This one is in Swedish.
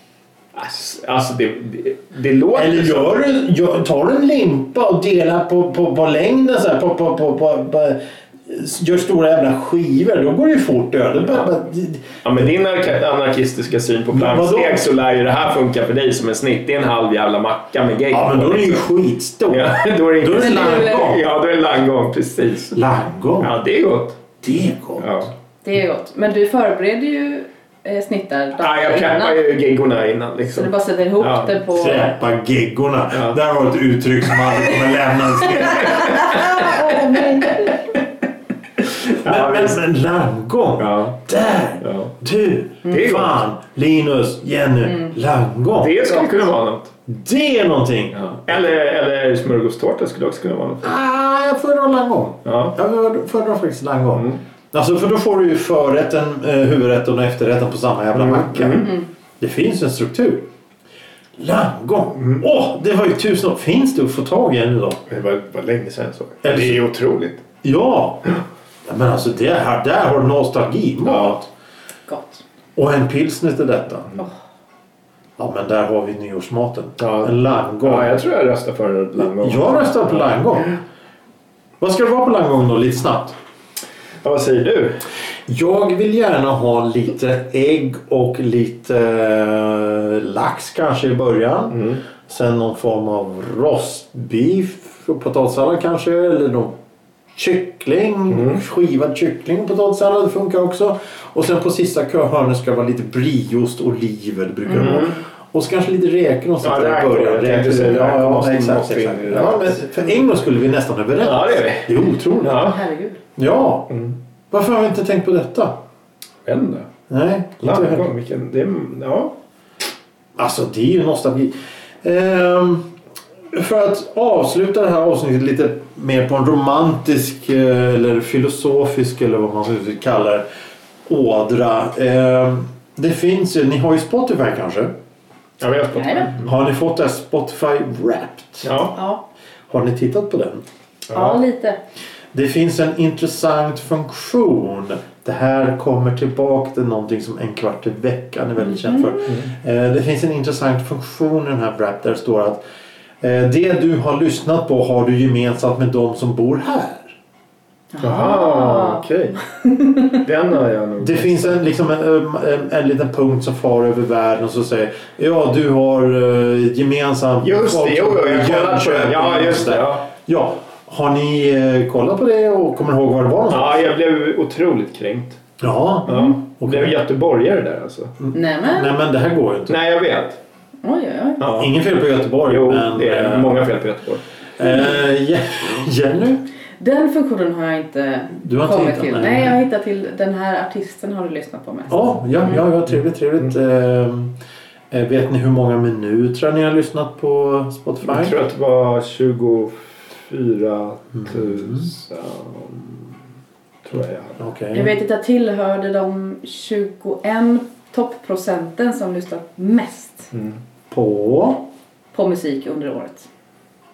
Alltså, alltså det, det, det låter... Eller gör du, gör, tar du en limpa och delar på, på, på längden så här, på, på, på, på, på, Gör stora jävla skivor. Då går det ju fort över. Bara- bara- Ja, men din anarka- anarkistiska syn på vadå? planksteg så lär ju det här funka för dig som en snitt. Det är en halv jävla macka med gegg Ja, men då är det ju liksom. skitstor. Ja, då är det, Då är det langgång. Ja, då är det langgång. Precis. Langgång? Ja, det är gott. Det är gott. Ja. Det är gott. Men du förbereder ju eh, snittar Ja, jag peppar ju geggorna innan. Så du Liksom. bara sätter ihop Ja. det på... Släpa geggorna. Ja. Där har du ett uttryck som aldrig kommer lämnas. Åh, nej. Ja, Men, men, visst. men langgång. Ja, Där! ja. Du! Det är gott. Fan! Linus, Jenny, langgång. Det... Det skulle kunna vara något. är någonting. Eller, eller smörgåstårta skulle också kunna vara något. Ah, jag föredrar langgång. Ja. Mm. Jag föredrar- föredrar faktiskt langgång. Alltså, för då får du ju förrätten, eh, huvudrätten och efterrätten på samma jävla Mm. macka. Det finns en struktur. Langgång. Åh, Mm. det var ju tusen år. Finns det att få tag i än idag? Det var, var länge sedan så. Eller så- ju otroligt. Ja! Ja, Men alltså det här, där har du nostalgimat. Gott. Och en pilsner till detta. Åh. Ja men där har vi nyårsmaten. Oh. Ja. En langgång. Ja, jag tror jag röstar för langgång. Jag röstar på langgång. Vad ska det vara på langgång då, lite snabbt? Ja, vad säger du? Jag vill gärna ha lite ägg och lite eh, lax kanske i början. Mm. Sen någon form av rostbeef och potatissallad kanske. Eller någon kyckling. Mm. Skivad kyckling och potatissallad funkar också. Och sen på sista hörnet ska det vara lite brieost, oliver det brukar det vara. Och så kanske lite räkor någonstans Mm. Ja, där i räkor. början. Jag tänkte säga ja, räkor ja, måste exakt. måste in i exakt. det. Ja, men för en gång skulle vi nästan överens. Ja, det är vi. Det är otroligt. Ja. Mm. Herregud. Ja. Varför har vi inte tänkt på detta? Jag vet inte. Nej. inte heller. Langgång, vilken... Det, är- ja. Alltså det är ju nostalgi. Ehm, för att avsluta det här avsnittet lite mer på en romantisk eh, eller filosofisk eller vad man vill kalla det ådra. Ehm, det finns ju, ni har ju Spotify kanske? Ja, vi har spottat. Nej Har ni fått det här Spotify Wrapped? Ja. Ja. Har ni tittat på den? ja, lite. Det finns en intressant funktion. Det här kommer tillbaka till någonting som en kvart i veckan är väldigt känd för. Mm. Eh, Det finns en intressant funktion i den här Wrap där det står att eh, det du har lyssnat på har du gemensamt med de som bor här. Ah. Jaha, okej. Den har jag nog. Det finns en, liksom en, en, en liten punkt som far över världen och så säger ja du har eh, gemensamt Just det, folk jo, som jo, bor i jag kollar på den. Jönköping Ja, och just det. sådär. Ja. Ja, har ni eh, kollat på det och kommer ni ihåg var det var någonstans? ja, jag blev otroligt kränkt. Ja. Ja. Mm. Och blev göteborgare där alltså. Nej men. Nej men det här går ju inte. Nej, jag vet. Oj, oj, oj. Ja. Ingen fel på Göteborg. Jo, men, det är eh, många fel på Göteborg. eh, Je- Jenny? Den funktionen har jag inte Du har inte kommit hittat till. den? Nej, jag har hittat till den här artisten har du lyssnat på mest. Ja, ja, ja, ja trevligt, trevligt. Mm. Eh, eh, vet ni hur många minuter ni har lyssnat på Spotify? Jag tror att det var 24 000. Tror jag jag hade. Okej. Jag vet att jag tillhörde de 21 topprocenten som lyssnar mest Mm. På? på musik under året.